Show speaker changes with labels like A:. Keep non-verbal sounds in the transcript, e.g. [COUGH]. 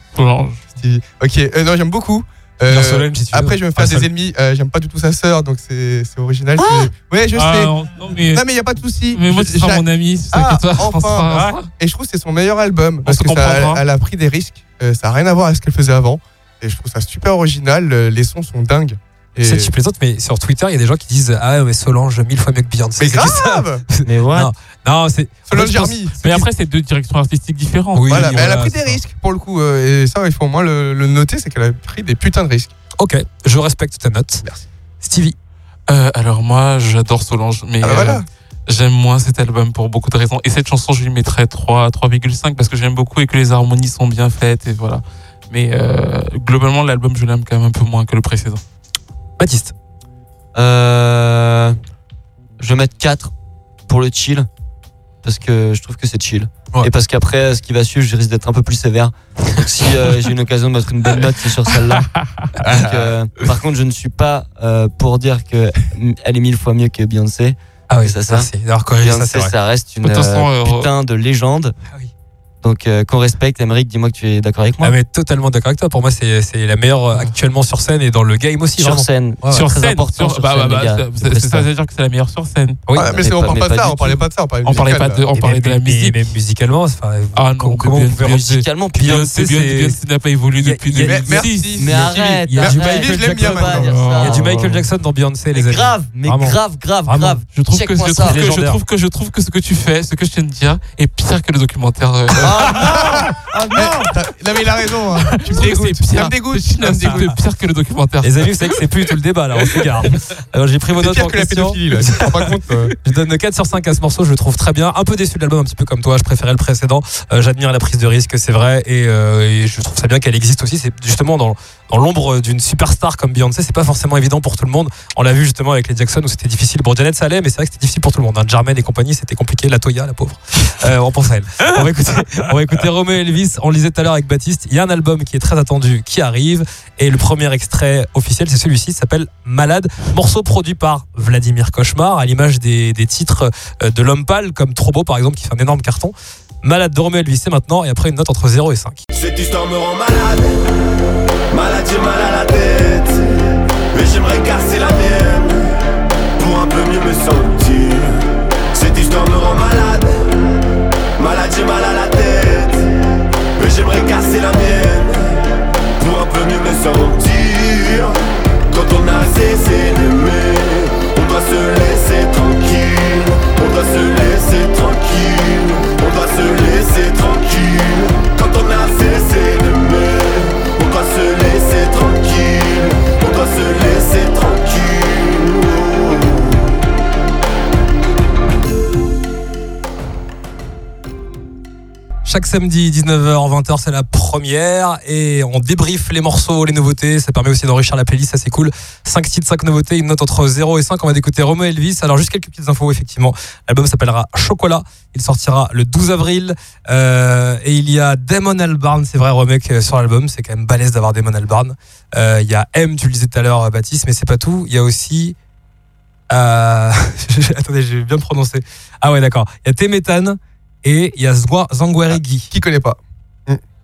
A: Solange.
B: Ok, euh, non, j'aime beaucoup. Euh,
C: Solange, si tu veux.
B: après, je vais me faire
C: Ah,
B: des
C: Sol-
B: ennemis. Euh, j'aime pas du tout sa sœur, donc c'est c'est original. c'est- ouais, je
A: Ah,
B: sais.
A: non, non, mais,
B: Non, mais il n'y a pas de souci.
A: mais moi,
B: Je-
A: tu seras
B: j'a-
A: mon ami. c'est
B: Ah,
A: pas,
B: enfin.
A: sera-
B: Et je trouve que c'est son meilleur album. parce que ça,
A: comprendra.
B: elle, elle a pris des risques. Euh, ça n'a rien à voir avec ce qu'elle faisait avant. Et je trouve ça super original. Les sons sont dingues. Et...
C: C'est tu plaisantes, mais sur Twitter, il y a des gens qui disent Ah, mais Solange, mille fois mieux que Beyoncé.
B: Mais
C: ça.
B: grave
D: Mais what?
C: Non. Non, c'est.
B: Solange
C: en fait, je pense-
B: Jermy.
A: Mais après, c'est deux directions artistiques différentes.
C: Oui,
B: Voilà, mais elle a pris des
C: ça.
B: risques pour le coup. euh, Et ça, il faut au moins le, le noter c'est qu'elle a pris des putains de risques.
C: Ok, je respecte ta note.
B: Merci.
C: Stevie.
A: Euh, alors moi, j'adore Solange, mais
B: Ah bah
A: euh, j'aime moins cet album pour beaucoup de raisons. Et cette chanson, je lui mettrais 3, 3,5 parce que j'aime beaucoup et que les harmonies sont bien faites et voilà. Mais euh, globalement, l'album, je l'aime quand même un peu moins que le précédent.
C: Baptiste.
D: Euh, je vais mettre 4 pour le chill. Parce que je trouve que c'est chill.
C: Ouais.
D: Et parce qu'après, ce qui va suivre, je risque d'être un peu plus sévère. Donc si euh, j'ai une occasion de mettre une bonne note, c'est sur celle-là. Euh, par contre, je ne suis pas euh, pour dire que elle est mille fois mieux que Beyoncé.
C: Ah oui,
D: C'est ça.
C: ça, c'est
D: Beyoncé,
C: vrai.
D: ça reste une putain de légende.
C: Ah oui.
D: Donc euh, qu'on respecte. Emmerich, dis-moi que tu es d'accord avec moi.
C: Ah, mais totalement d'accord avec toi. Pour moi, c'est c'est la meilleure euh, actuellement sur scène et dans le game aussi.
D: sur
C: vraiment.
D: scène.
C: Ouais,
A: sur
D: très
A: scène,
D: important
A: sur-
D: sur
A: bah,
D: scène,
A: bah, bah, c'est- ça veut dire que c'est la meilleure sur scène.
C: Oui,
B: mais,
D: mais
B: c'est- on parle
D: mais
B: pas de ça, on parlait pas de ça. On parlait,
A: On parlait pas de, on parlait de la musique.
C: même musicalement, enfin,
A: Ah non,
C: comment,
D: Musicalement.
A: Beyoncé,
C: Beyoncé,
A: n'a pas évolué
C: Il y a-
A: depuis
C: il y a-
A: 2006.
B: merci.
D: Mais arrête,
C: il y a du Michael
B: je l'aime bien
D: faut pas
B: maintenant.
D: dire
C: Il y a
D: ça.
C: du Michael Jackson dans Beyoncé, les
D: Mais
C: amis.
D: grave, mais grave, grave, grave.
A: Je trouve, que, je,
D: ça.
A: trouve que, je
C: Légendaire.
A: trouve que je trouve que ce que tu fais, ce que je viens de dire, est pire que le documentaire. Euh,
D: Ah non
B: Non, mais il a raison. hein. Tu me dégoûtes.
A: c'est
B: Ça
A: pire.
B: me dégoûte.
A: C'est pire que le documentaire.
C: Les amis, vous savez que c'est plus tout le débat là, on s'égare. Alors j'ai pris vos
B: C'est
C: notes en
B: pire que la
C: question.
B: pédophilie, là. Tu te rends pas compte euh.
C: Je donne 4 sur 5 à ce morceau, je le trouve très bien. Un peu déçu de l'album, un petit peu comme toi, je préférais le précédent. Euh, J'admire la prise de risque, c'est vrai, et, euh, et je trouve ça bien qu'elle existe aussi. C'est justement dans, dans l'ombre d'une superstar comme Beyoncé, c'est pas forcément évident pour tout le monde. On l'a vu justement avec les Jackson où c'était difficile. Bon, Janet ça allait, mais c'est vrai que c'était difficile pour tout le monde. Hein. Jermaine et compagnie, c'était compliqué. La Toya, la pauvre. Euh, on pense à elle. On va écouter, on va écouter Romeo Elvis. On le disait tout à l'heure avec Baptiste. Il y a un album qui est très attendu qui arrive, et le premier extrait officiel, c'est celui-ci, il s'appelle Malade. Morceau produit par Vladimir Cauchemar, à l'image des, titres euh, de L'Homme Pâle, comme Trop par exemple, qui fait un énorme carton. Malade de Romeo Elvis, c'est maintenant, et après une note entre 0 et 5.
E: Cette histoire me rend malade Malade, j'ai mal à la tête Mais j'aimerais casser la mienne Pour un peu mieux me sentir Cette histoire me rend Malade, j'aimerais casser la mienne. Pour un peu mieux me sentir. Quand on a cessé d'aimer On doit se laisser tranquille
C: Chaque samedi, 19h, 20h, c'est la première. Et on débriefe les morceaux, les nouveautés. Ça permet aussi d'enrichir la playlist, ça c'est cool. 5 titres, 5 nouveautés, une note entre 0 et 5. On va écouter Romeo Elvis. Alors, juste quelques petites infos, effectivement. L'album s'appellera Chocolat. Il sortira le 12 avril. Euh, et il y a Damon Albarn, c'est vrai, remake sur l'album. C'est quand même balèze d'avoir Damon Albarn. Euh, il y a M, tu le disais tout à l'heure, Baptiste, mais c'est pas tout. Il y a aussi. Euh... [LAUGHS] Attendez, j'ai bien prononcé. Ah ouais, d'accord. Il y a Temetan et il y a Zwa- Zangweregi.
B: Qui connaît pas